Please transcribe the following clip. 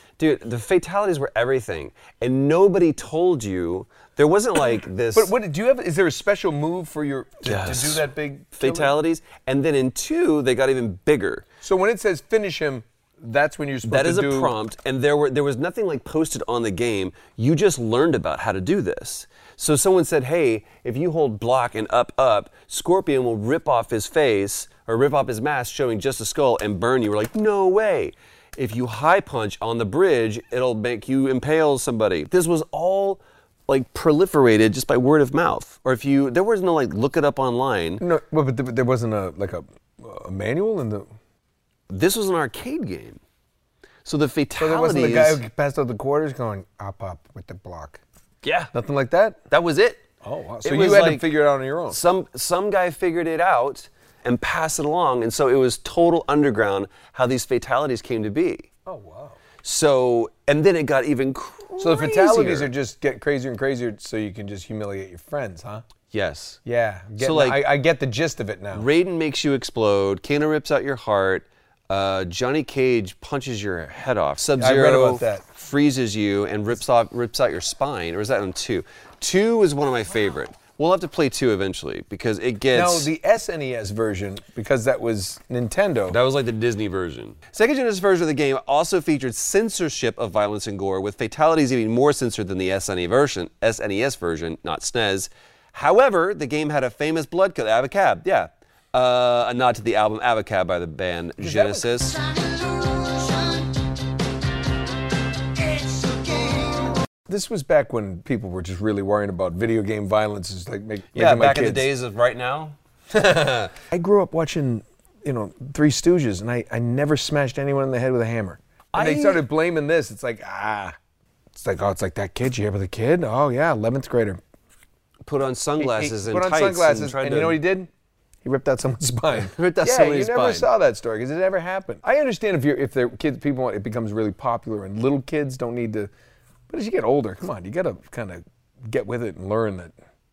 Dude, the fatalities were everything, and nobody told you. There wasn't like this. But what do you have? Is there a special move for your to, to do Yes. that big killer? fatalities, and then in two they got even bigger. So when it says finish him, that's when you're supposed That to is a do. prompt, and there were there was nothing like posted on the game. You just learned about how to do this. So someone said, "Hey, if you hold block and up up, Scorpion will rip off his face or rip off his mask, showing just a skull, and burn you." We're like, "No way!" If you high punch on the bridge, it'll make you impale somebody. This was all like proliferated just by word of mouth. Or if you there was no like look it up online. No, well, but, th- but there wasn't a like a, a manual in the. This was an arcade game. So the So fatalities. there wasn't the guy who passed out the quarters going up up with the block. yeah. Nothing like that. That was it. Oh wow! It So you was had to like- figure it out on your own. Some some guy figured it out and passed it along, and so it was total underground how these fatalities came to be. Oh wow! So and then it got even crazier. So the fatalities are just get crazier and crazier, so you can just humiliate your friends, huh? Yes. Yeah. I'm getting- I, I get the gist of it now. Raiden makes you explode. Kano rips out your heart. Uh, Johnny Cage punches your head off. Sub I read Zero about that. freezes you and rips off rips out your spine. Or is that on two? Two is one of my favorite. We'll have to play two eventually because it No, gets the SNES version, because that was Nintendo. That was like the Disney version. Second Genesis version of the game also featured censorship of violence and gore, with fatalities even more censored than the SNES version, SNES version, not SNES. However, the game had a famous blood cut, Avacab, yeah. Uh, a nod to the album Avacab by the band Genesis. This was back when people were just really worrying about video game violence. Is like make, Yeah, making my back in the kids- days of right now. I grew up watching, you know, Three Stooges, and I, I never smashed anyone in the head with a hammer. And I- they started blaming this. It's like, ah. It's like, oh, it's like that kid. You hear about the kid? Oh, yeah, 11th grader. Put on sunglasses he and put on tights sunglasses, tried and to- you know what he did? He ripped out someone's spine. Ripped out yeah, somebody's you never spine. saw that story because it never happened. I understand if you're if they're kids, people want it becomes really popular, and little kids don't need to. But as you get older, come on, you got to kind of get with it and learn that.